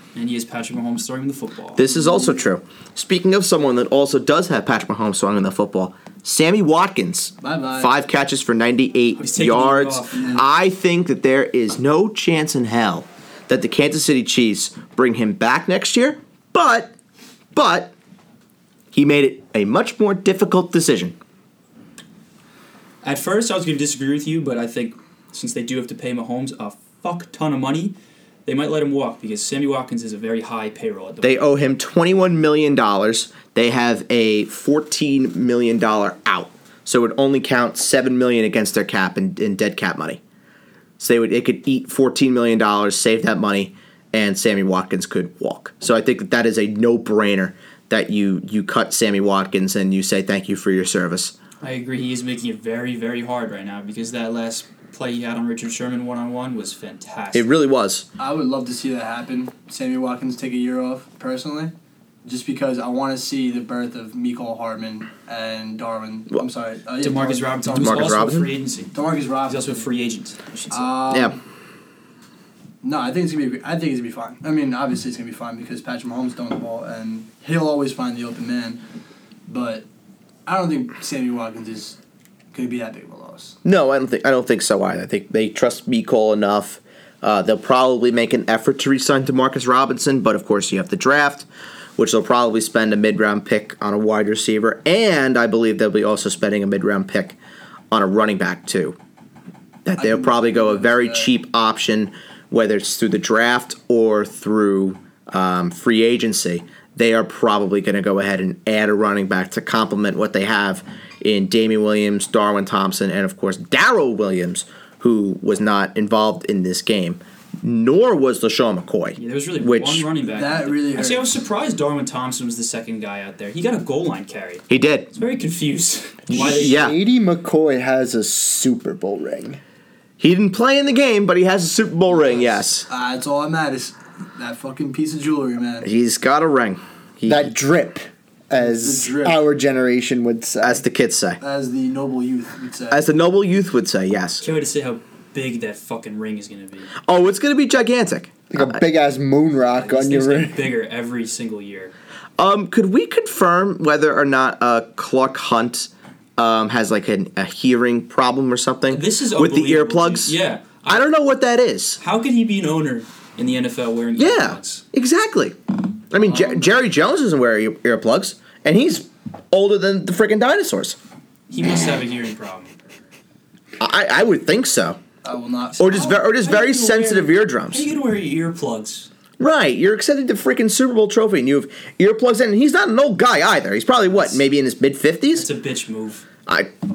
And he has Patrick Mahomes throwing him the football. This is also true. Speaking of someone that also does have Patrick Mahomes throwing the football, Sammy Watkins. Bye-bye. Five catches for 98 He's taking yards. the week off, man. I think that there is no chance in hell that the Kansas City Chiefs bring him back next year, but but he made it a much more difficult decision. At first, I was going to disagree with you, but I think since they do have to pay Mahomes a fuck ton of money, they might let him walk because Sammy Watkins is a very high payroll at the They owe him $21 million. They have a $14 million out. So it would only count $7 million against their cap in, in dead cap money. So they would it could eat $14 million, save that money, and Sammy Watkins could walk. So I think that that is a no-brainer that you you cut Sammy Watkins and you say thank you for your service. I agree. He is making it very, very hard right now because that last play he had on Richard Sherman one on one was fantastic. It really was. I would love to see that happen. Sammy Watkins take a year off personally, just because I want to see the birth of Miko Hartman and Darwin. I'm sorry, uh, yeah, Darwin- Demarcus Robinson, Darwin- who's DeMarcus also Robinson? a free agency. Demarcus He's also Robinson. a free agent. I should say. Um, yeah. No, I think it's gonna be. I think it's gonna be fine. I mean, obviously it's gonna be fine because Patrick Mahomes throwing the ball and he'll always find the open man. But I don't think Sammy Watkins is gonna be that big of a loss. No, I don't think I don't think so either. I think they trust B. Cole enough. Uh, they'll probably make an effort to re-sign Demarcus Robinson, but of course you have the draft, which they'll probably spend a mid-round pick on a wide receiver, and I believe they'll be also spending a mid-round pick on a running back too. That they'll can probably go a see very that. cheap option, whether it's through the draft or through um, free agency. They are probably going to go ahead and add a running back to complement what they have in Damian Williams, Darwin Thompson, and of course Daryl Williams, who was not involved in this game, nor was LaShawn McCoy. yeah, there was really which- one running back. That really Actually, I hurt. was surprised Darwin Thompson was the second guy out there. He got a goal line carry. He did. Very confused. Why they- Yeah. Shady McCoy has a Super Bowl ring. He didn't play in the game, but he has a Super Bowl ring, yes. Uh, that's all that matters. That fucking piece of jewelry, man. He's got a ring. He, That drip, as The drip. our generation would say. as the kids say. As the noble youth would say. As the noble youth would say, yes. Can't wait to see how big that fucking ring is going to be. Oh, it's going to be gigantic. like a big ass moon rock This on your thing's getting ring. bigger every single year. Um, could we confirm whether or not uh, Clark Hunt um, has like an, a hearing problem or something? This is with the unbelievable, earplugs. dude. Yeah. I don't know what that is. How could he be an owner in the NFL wearing Yeah, earplugs? exactly. I mean, Jer- Jerry Jones doesn't wear ear- earplugs, and he's older than the freaking dinosaurs. He must have a hearing problem. I, I would think so, I will not. or just ve- or just How you very gonna wear- sensitive How are eardrums. you going to wear earplugs? Right, you're accepted the freaking Super Bowl trophy, and you have earplugs in. And he's not an old guy either. He's probably what, maybe in his mid fifties. It's a bitch move. I,